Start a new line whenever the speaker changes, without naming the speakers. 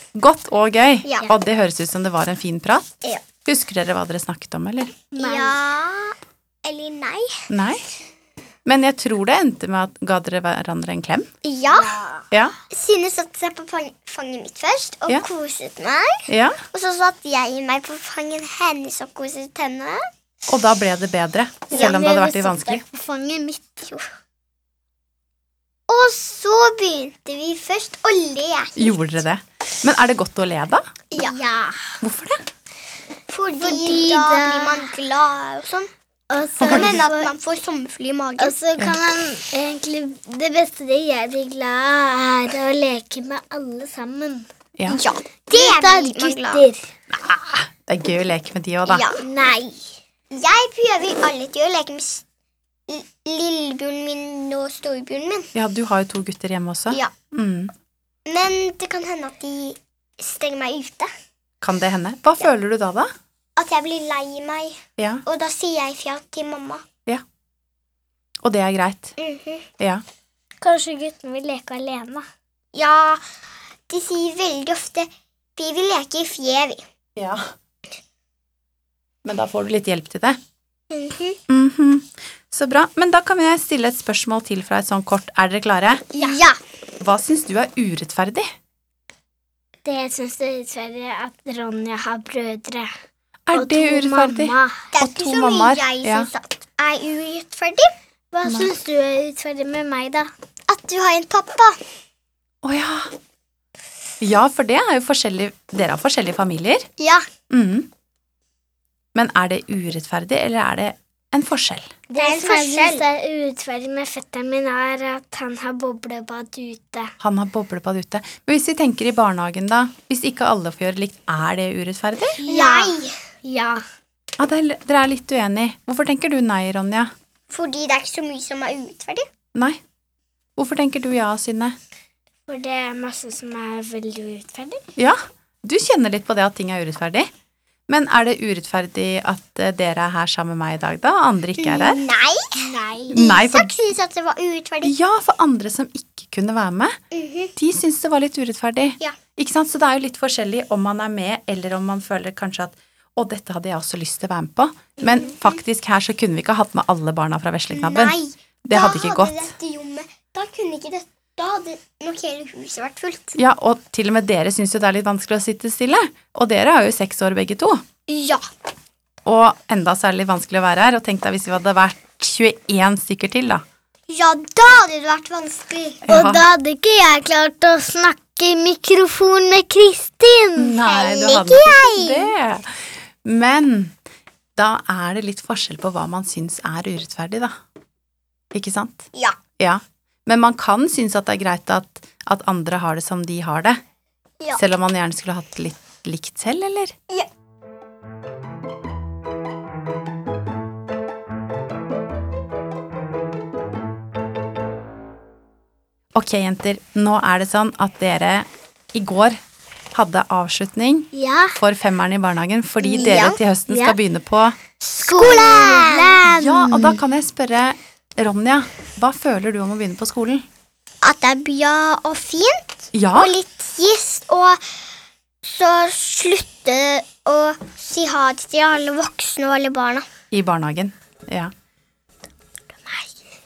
Godt og gøy.
Ja.
Og det høres ut som det var en fin prat.
Ja.
Husker dere hva dere snakket om, eller?
Nei.
Ja. Eller nei.
Nei. Men jeg tror det endte med at ga dere hverandre en klem.
Ja.
Ja.
Synne satte seg på fang- fanget mitt først og
Ja.
koset meg.
ja.
Og så satte jeg meg på fanget hennes og koset henne.
Og da ble det bedre, selv om det hadde vært litt vanskelig.
På fanget mitt, jo. Og så begynte vi først å le.
Gjorde dere det? Men er det godt å le, da?
Ja.
Hvorfor det?
Fordi,
Fordi
da
da-
blir man glad og sånn.
Og så,
Så kan hende at man får sommerfugl i magen.
og så kan man egentlig Det beste det gjør deg glad, er å leke med alle sammen.
Ja.
ja, det
Da,
blir man glad av.
gutter.
Det er gøy å leke med de òg, da.
Ja.
Nei.
Jeg prøver alltid å leke med s- l- lillebjørnen min og storebjørnen min.
Ja, du har jo to gutter hjemme også.
Ja.
Mm.
Men det kan hende at de stenger meg ute.
Kan det hende? Hva føler du da, da?
At jeg blir lei meg.
Ja.
Og da sier jeg ifra til mamma. Mhm.
Og det er greit. Ja.
Kanskje guttene vil leke alene.
Ja, de sier veldig ofte Vi vil leke i fje, vi.
ja. Men da får du litt hjelp til det.
Mhm.
Mhm. Så bra. Men da kan jeg stille et spørsmål til fra et sånt kort. Er dere klare?
Ja.
Hva syns du er urettferdig?
Det syns jeg dessverre at Ronja har brødre.
Er det urettferdig?
Det er
Og
ikke
to
så
mammaer,
mye jeg
ja.
syns at er urettferdig.
Hva
Nei.
syns du er urettferdig med meg, da?
At du har en pappa.
Å ja. Ja, for det er jo forskjellig Dere har forskjellige familier.
Ja.
Mhm. Men er det urettferdig, eller er det en forskjell?
Det
er en
som jeg
forskjell.
synes er urettferdig med fetteren min, er at han har boblebad ute.
Han har boblebad ute. Men hvis vi tenker i barnehagen, da. Hvis ikke alle får gjøre likt, er det urettferdig?
Nei.
Ja.
Ja, det er, dere er litt uenige. Hvorfor tenker du nei, Ronja?
Fordi det er ikke så mye som er urettferdig.
Nei. Hvorfor tenker du ja, Synne?
For det er masse som er veldig urettferdig.
Ja, du kjenner litt på det at ting er urettferdig. Men er det urettferdig at eh, dere er her sammen med meg i dag, da? og Andre ikke er her?
Nei.
Nei.
Nei, for,
Isak syns at det var urettferdig.
ja, for andre som ikke kunne være med, de syns det var litt urettferdig.
Mhm. Ja.
Ikke sant? Så det er jo litt forskjellig om man er med, eller om man føler kanskje at å, dette hadde jeg også lyst til å være med på. Men faktisk her så kunne vi ikke hatt med alle barna fra Vesleknabben.
Mhm. Nei.
Det hadde ikke
da
gått.
Hadde dette rommet, da kunne ikke det Da hadde nok hele huset vært fullt.
Ja, og til og med dere syns jo det er litt vanskelig å sitte stille. Og dere er jo seks år begge to.
Ja.
Og enda så er det litt vanskelig å være her. Og tenk deg hvis vi hadde vært 21 stykker til, da.
Ja, da hadde det vært vanskelig.
Ja.
Og da hadde ikke jeg klart å snakke i mikrofon med Kristin.
Nei, du
Heller
hadde ikke det. Men da er det litt forskjell på hva man syns er urettferdig, da. Ikke sant?
Ja.
Ja. Men man kan synes at det er greit at, at andre har det som de har det.
Ja.
Selv om man gjerne skulle hatt det litt likt selv, eller?
Ja.
Ok, jenter. Nå er det sånn at dere i går hadde avslutning
Ja.
for femmeren i barnehagen fordi
Ja.
dere til høsten skal
Ja.
begynne på
Skolen!
Ja, og da kan jeg spørre Ronja, hva føler du om å begynne på skolen?
At det er bra og fint,
Ja,
og litt trist, og så slutte å si ha det til alle voksne og alle barna.
i barnehagen. Ja.